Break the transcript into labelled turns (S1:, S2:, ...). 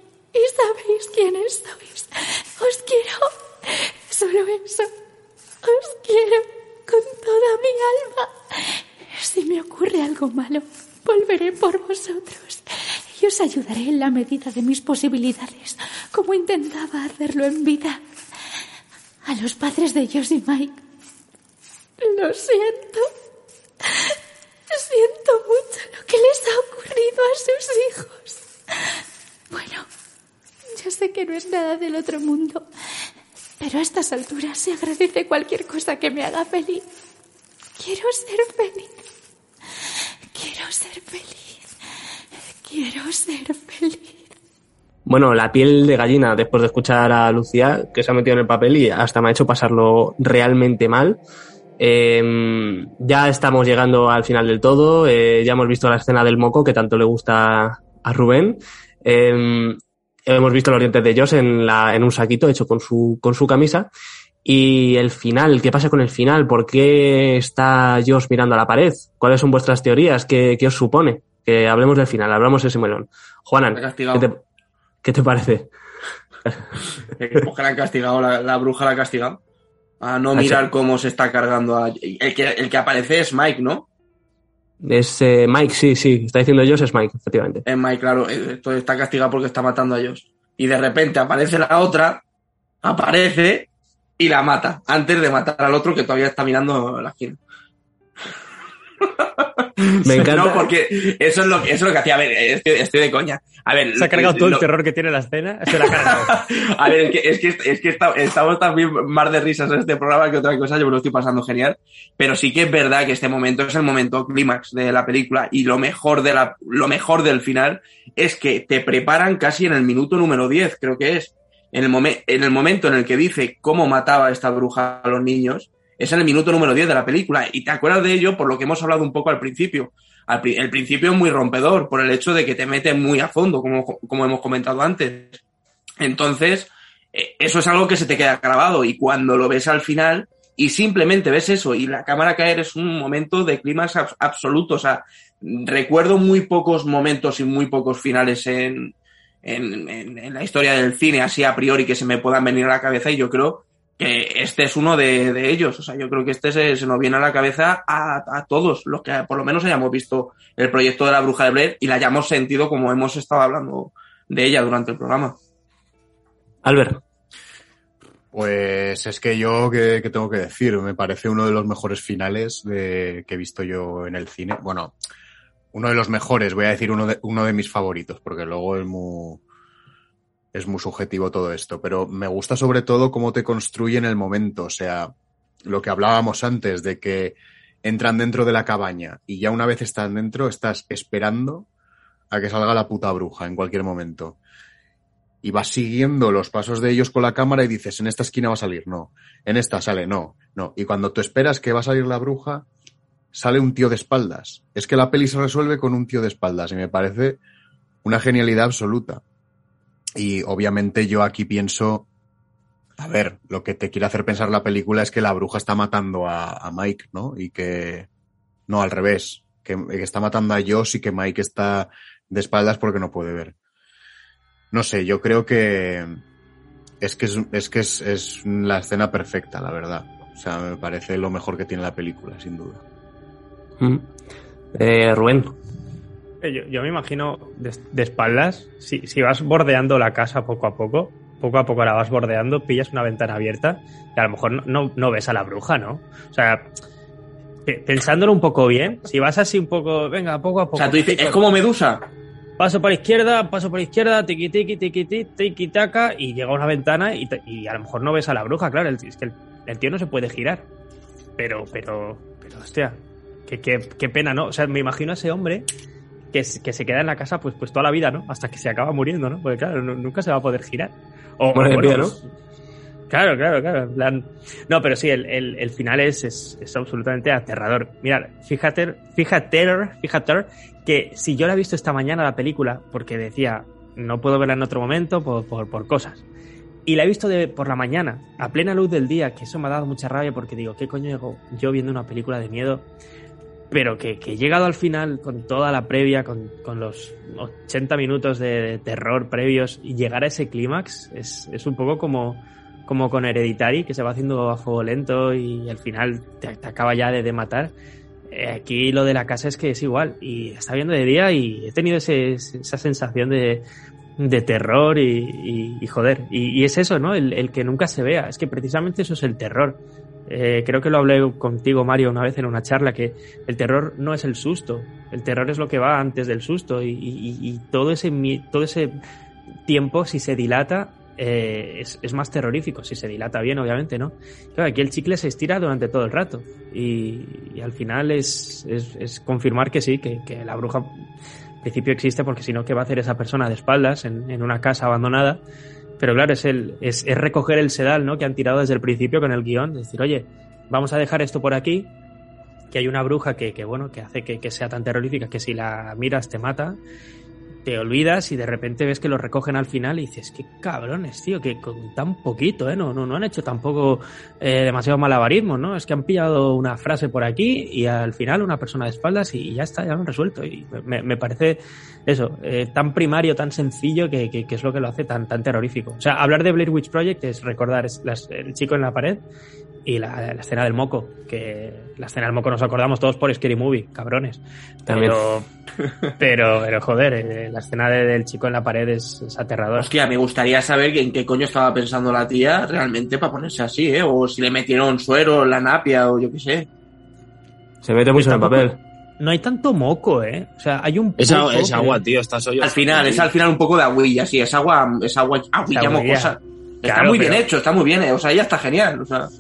S1: Y sabéis quiénes sois. Os quiero. Solo eso. Os quiero con toda mi alma. Si me ocurre algo malo, volveré por vosotros y os ayudaré en la medida de mis posibilidades, como intentaba hacerlo en vida. A los padres de Josh y Mike, lo siento. Siento mucho lo que les ha ocurrido a sus hijos. es del otro mundo. Pero a estas alturas se agradece cualquier cosa que me haga feliz. Quiero ser feliz. Quiero ser feliz. Quiero ser feliz.
S2: Bueno, la piel de gallina después de escuchar a Lucía, que se ha metido en el papel y hasta me ha hecho pasarlo realmente mal. Eh, ya estamos llegando al final del todo. eh, ya hemos visto la escena del moco que tanto le gusta a Rubén. Eh, hemos visto los dientes de Josh en, la, en un saquito hecho con su, con su camisa. Y el final, ¿qué pasa con el final? ¿Por qué está Josh mirando a la pared? ¿Cuáles son vuestras teorías? ¿Qué, qué os supone? Que hablemos del final, hablamos de ese melón. Juanan. ¿qué te, qué te parece?
S3: Pues que la han castigado, la, la bruja la ha castigado. A no mirar cómo se está cargando a... El que, el que aparece es Mike, ¿no?
S2: Es eh, Mike, sí, sí, está diciendo Josh, es Mike, efectivamente.
S3: Es Mike, claro. eh, Esto está castigado porque está matando a ellos. Y de repente aparece la otra, aparece y la mata. Antes de matar al otro que todavía está mirando la esquina.
S2: Me encanta.
S3: No, porque eso es lo que, eso es lo que hacía. A ver, estoy, estoy de coña. A ver,
S4: Se ha cargado todo el terror que tiene la escena. Se la ha cargado.
S3: A ver, es que, es que, es que está- estamos también más de risas en este programa que otra cosa, yo me lo estoy pasando genial, pero sí que es verdad que este momento es el momento clímax de la película y lo mejor, de la, lo mejor del final es que te preparan casi en el minuto número 10, creo que es, en el, momen- en el momento en el que dice cómo mataba esta bruja a los niños, es en el minuto número 10 de la película y te acuerdas de ello por lo que hemos hablado un poco al principio. El principio es muy rompedor por el hecho de que te mete muy a fondo, como, hemos comentado antes. Entonces, eh, eso es algo que se te queda grabado y cuando lo ves al final y simplemente ves eso y la cámara caer es un momento de clímax abs- absoluto. O sea, recuerdo muy pocos momentos y muy pocos finales en- en la historia del cine así a priori que se me puedan venir a la cabeza y yo creo que este es uno de, de ellos. O sea, yo creo que este se, se nos viene a la cabeza a, a todos los que por lo menos hayamos visto el proyecto de la bruja de Blair y la hayamos sentido como hemos estado hablando de ella durante el programa.
S2: Albert,
S5: Pues es que yo, ¿qué, qué tengo que decir? Me parece uno de los mejores finales de, que he visto yo en el cine. Bueno, uno de los mejores, voy a decir uno de, uno de mis favoritos, porque luego es muy, es muy subjetivo todo esto. Pero me gusta sobre todo cómo te construyen el momento. O sea, lo que hablábamos antes de que entran dentro de la cabaña y ya una vez están dentro, estás esperando a que salga la puta bruja en cualquier momento y vas siguiendo los pasos de ellos con la cámara y dices, en esta esquina va a salir, no, en esta sale, no, no. Y cuando tú esperas que va a salir la bruja, sale un tío de espaldas. Es que la peli se resuelve con un tío de espaldas y me parece una genialidad absoluta. Y obviamente yo aquí pienso, a ver, lo que te quiere hacer pensar la película es que la bruja está matando a, Mike, ¿no? Y que, no, al revés, que, está matando a Josh y que Mike está de espaldas porque no puede ver. No sé, yo creo que es que es, es que es, es la escena perfecta, la verdad. O sea, me parece lo mejor que tiene la película, sin duda.
S2: Mm. Eh, Rubén,
S4: Yo, yo me imagino de, de espaldas, si, si vas bordeando la casa poco a poco, poco a poco la vas bordeando, pillas una ventana abierta y a lo mejor no, no, no ves a la bruja, ¿no? O sea, pe- pensándolo un poco bien, si vas así un poco, venga, poco a poco.
S3: O sea, tú dices, es como Medusa.
S4: Paso por izquierda, paso por izquierda, tiqui tiqui tiqui tiqui taca y llega a una ventana y, y a lo mejor no ves a la bruja, claro, el, es que el, el tío no se puede girar. Pero, pero, pero, hostia, qué, qué, qué pena, ¿no? O sea, me imagino a ese hombre que, que se queda en la casa pues, pues toda la vida, ¿no? Hasta que se acaba muriendo, ¿no? Porque claro, nu- nunca se va a poder girar. O,
S2: de
S4: bueno,
S2: pie, ¿no?
S4: pues, Claro, claro, claro. No, pero sí, el, el, el final es, es, es absolutamente aterrador. Mira, fíjate, fíjate, fíjate que si yo la he visto esta mañana la película, porque decía, no puedo verla en otro momento por, por, por cosas. Y la he visto de, por la mañana, a plena luz del día, que eso me ha dado mucha rabia porque digo, ¿qué coño hago yo viendo una película de miedo? Pero que, que he llegado al final con toda la previa, con, con los 80 minutos de, de terror previos y llegar a ese clímax es, es un poco como, como con Hereditary, que se va haciendo a fuego lento y al final te, te acaba ya de, de matar. Eh, aquí lo de la casa es que es igual. Y está viendo de día y he tenido ese, esa sensación de, de terror y, y, y joder. Y, y, es eso, ¿no? El, el, que nunca se vea. Es que precisamente eso es el terror. Eh, creo que lo hablé contigo, Mario, una vez en una charla, que el terror no es el susto. El terror es lo que va antes del susto. Y, todo, ese, todo ese tiempo, si se dilata, eh, es, más terrorífico, si se dilata bien, obviamente, ¿no? Claro, aquí el chicle se estira durante todo el rato y, al final es, es, confirmar que sí, que, la bruja en principio existe porque si no, ¿qué va a hacer esa persona de espaldas en, en una casa abandonada? Pero claro, es, el, es, es, recoger el sedal ¿no? que han tirado desde el principio con el guion, decir, oye, vamos a dejar esto por aquí, que hay una bruja que, que bueno, que hace que, que sea tan terrorífica que si la miras te mata, te olvidas y de repente ves que lo recogen al final y dices, qué cabrones, tío, que con tan poquito, ¿eh? No, no, no han hecho tampoco eh, demasiado malabarismo, ¿no? Es que han pillado una frase por aquí y al final una persona de espaldas y ya está, ya lo han resuelto. Y me, parece eso, eh, tan primario, tan sencillo que, que, que, es lo que lo hace tan, tan terrorífico. O sea, hablar de Blair Witch Project es recordar el chico en la pared y la, la, escena del moco, que la escena del moco nos acordamos todos por Scary Movie, cabrones. Pero, pero, pero joder, eh, la escena de, del chico en la pared es, es aterradora.
S3: Hostia, me gustaría saber en qué coño estaba pensando la tía realmente para ponerse así, ¿eh? O si le metieron suero en la napia o yo qué sé.
S2: Se mete mucho en el papel.
S4: No hay tanto moco, ¿eh? O sea, hay un
S6: Es, agua, es agua, tío. Estás hoy
S3: al final, es al final un poco de aguilla, sí. Es agua, es agua, aguilla mocosa. Está muy pero... bien hecho, está muy bien, ¿eh? O sea, ella está genial, o sea...